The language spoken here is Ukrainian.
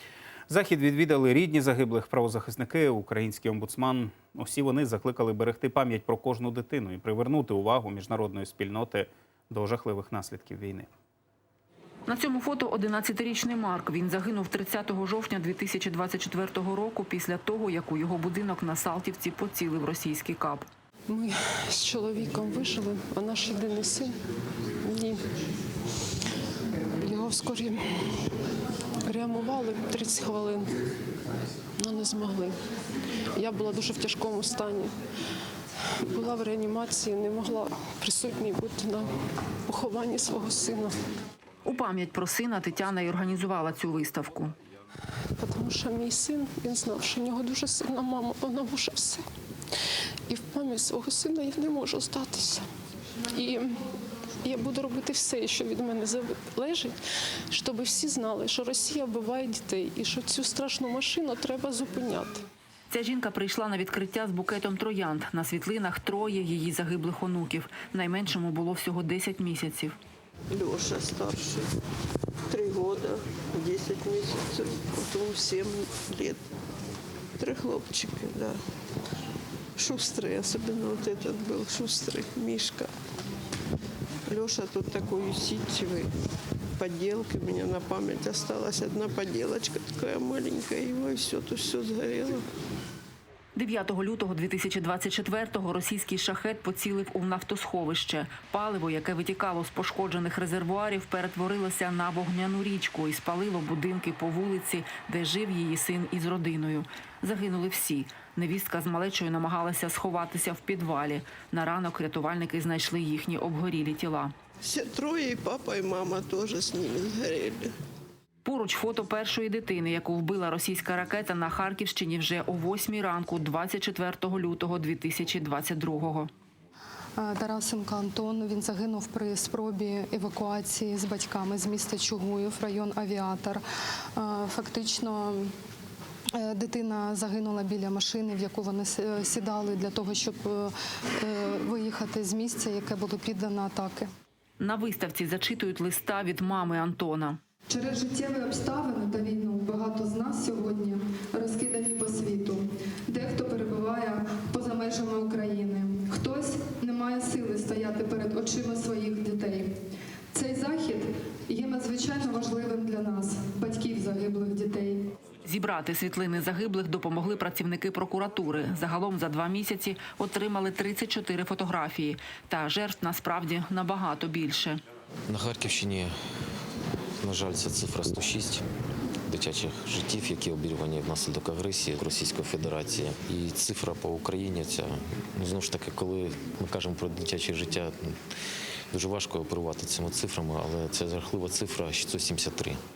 Захід відвідали рідні загиблих правозахисники, український омбудсман. Усі вони закликали берегти пам'ять про кожну дитину і привернути увагу міжнародної спільноти до жахливих наслідків війни. На цьому фото 11-річний Марк. Він загинув 30 жовтня 2024 року після того, як у його будинок на Салтівці поцілив російський кап. Ми з чоловіком вижили, а наш єдиний син ні. Його вскорі реанімували 30 хвилин, але не змогли. Я була дуже в тяжкому стані. Була в реанімації, не могла присутній бути на похованні свого сина, У пам'ять про сина Тетяна й організувала цю виставку. тому що мій син він знав, що в нього дуже сильна мама, вона може все. І в пам'ять свого сина я не можу здатися. І я буду робити все, що від мене залежить, щоб всі знали, що Росія вбиває дітей і що цю страшну машину треба зупиняти. Ця жінка прийшла на відкриття з букетом троянд. На світлинах троє її загиблих онуків. Найменшому було всього 10 місяців. Льоша старший, три роки, 10 місяців, потім 7 років. Три хлопчики, да. Шустрий, особливо от этот був шустрий, мішка. Льоша тут такий сітчевий. Поделки у меня на память осталась одна поделочка такая маленькая, его и все, тут все сгорело. 9 лютого 2024-го російський шахет поцілив у нафтосховище. Паливо, яке витікало з пошкоджених резервуарів, перетворилося на вогняну річку і спалило будинки по вулиці, де жив її син із родиною. Загинули всі. Невістка з малечою намагалася сховатися в підвалі. На ранок рятувальники знайшли їхні обгорілі тіла. Все трое, и папа, и мама тоже с ними сгорели. Поруч фото першої дитини, яку вбила російська ракета на Харківщині вже о 8 ранку, 24 лютого 2022-го. Е, Тарасенко Антон він загинув при спробі евакуації з батьками з міста Чугуїв, район Авіатор. Фактично. е, Дитина загинула біля машини, в яку вони сідали для того, щоб е, е, виїхати з місця, яке було піддано атаки. На виставці зачитують листа від мами Антона. Через життєві обставини та війну багато з нас сьогодні розкидані по світу. Дехто перебуває поза межами України, хтось не має сили стояти перед очима своїх дітей. Цей захід є надзвичайно важливим для нас, батьків загиблих дітей. Зібрати світлини загиблих допомогли працівники прокуратури. Загалом за два місяці отримали 34 фотографії. Та жертв насправді набагато більше. На Харківщині, на жаль, ця цифра 106 дитячих життів, які обірвані внаслідок агресії Російської Федерації. І цифра по Україні ця ну знову ж таки, коли ми кажемо про дитяче життя, дуже важко оперувати цими цифрами, але це жахлива цифра 173.